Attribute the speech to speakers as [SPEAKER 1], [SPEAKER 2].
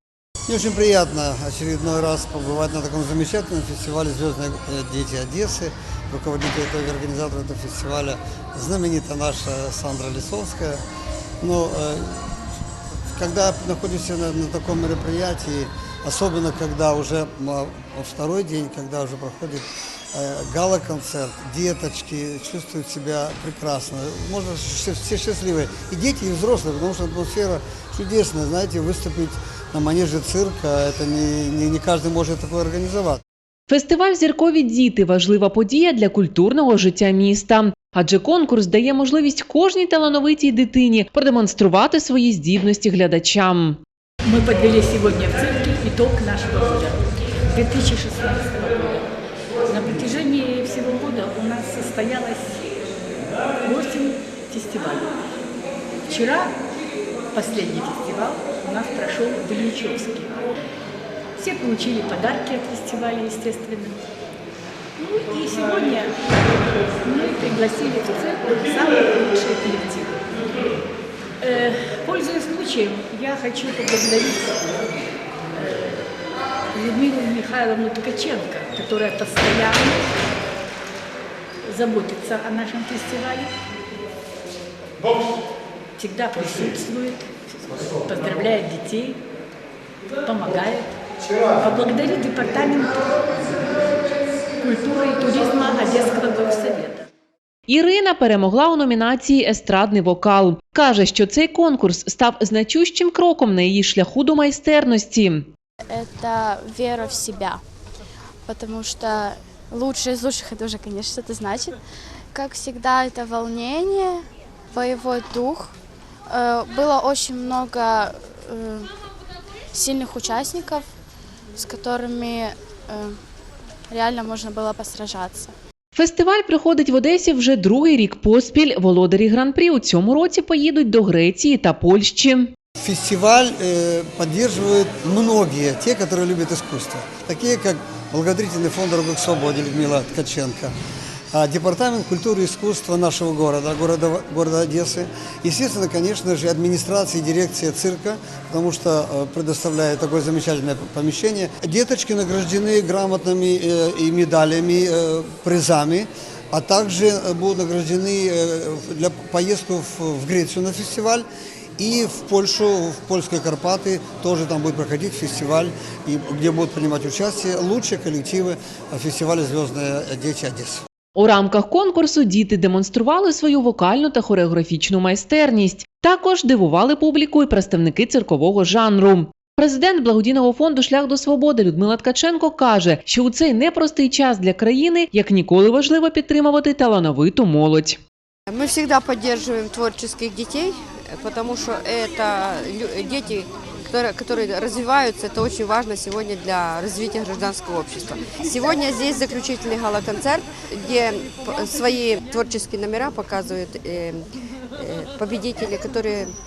[SPEAKER 1] Мне очень приятно очередной раз побувати на такому замечательном фестивалі. «Звездные е, дети Одессы». Руководитель этого организатора этого фестиваля знаменитая наша Сандра Лісовська. Но э, когда находишься на, на таком мероприятии, особенно когда уже второй день, когда уже проходит э, гала-концерт, деточки чувствуют себя прекрасно, можно все, все счастливы, и дети, и взрослые, потому что атмосфера чудесная, знаете, выступить на манеже цирка, это не, не, не каждый может такое организовать.
[SPEAKER 2] Фестиваль Зіркові діти важлива подія для культурного життя міста. Адже конкурс дає можливість кожній талановитій дитині продемонструвати свої здібності глядачам.
[SPEAKER 3] Мы подвели сегодня в цирке итог нашего года, 2016 года. На протяжении всего года у нас состоялось 8 фестивалей. Вчера последний фестиваль у нас прошел в Ильичевске. Все получили подарки от фестиваля, естественно. Ну и сегодня мы пригласили в церковь самых лучших коллектив. Э, е, пользуясь случаем, я хочу поблагодарить е, Людмилу Михайловну Ткаченко, которая постоянно заботится о нашем фестивале, всегда присутствует, поздравляет детей, помогает. Поблагодарить департамент культуры і туризма Одесского горсовета.
[SPEAKER 2] Ірина перемогла у номінації Естрадний вокал. Каже, що цей конкурс став значущим кроком на її шляху до майстерності.
[SPEAKER 4] Це віра в себе, тому що лучшие из лучших это уже, конечно, что-то значит. Как всегда, это волнение, боевой дух. Е, було дуже много е, сильних учасників, з якими е, реально можна було посражаться.
[SPEAKER 2] Фестиваль приходить в Одесі вже другий рік поспіль. Володарі гран-прі у цьому році поїдуть до Греції та Польщі.
[SPEAKER 1] Фестиваль е, підтримують многие, те, которые любят искусство, такие как Благодарительный фонд «Рук свободы» Людмила Ткаченка. Департамент культуры и искусства нашего города, города, города Одессы. Естественно, конечно же, администрация и дирекция цирка, потому что э, предоставляет такое замечательное помещение. Деточки награждены грамотными э, и медалями, э, призами, а также будут награждены для поездку в, Грецию на фестиваль. И в Польшу, в польские Карпаты тоже там будет проходить фестиваль, где будут принимать участие лучшие коллективы фестиваля «Звездные дети Одессы».
[SPEAKER 2] У рамках конкурсу діти демонстрували свою вокальну та хореографічну майстерність. Також дивували публіку і представники циркового жанру. Президент благодійного фонду Шлях до свободи Людмила Ткаченко каже, що у цей непростий час для країни як ніколи важливо підтримувати талановиту молодь.
[SPEAKER 5] Всегда поддерживаем творческих детей, потому что это лю- дети, которые, которые развиваются, это очень важно сегодня для развития гражданского общества. Сегодня здесь заключительный галоконцерт, где свои творческие номера показывают э, э, победители, которые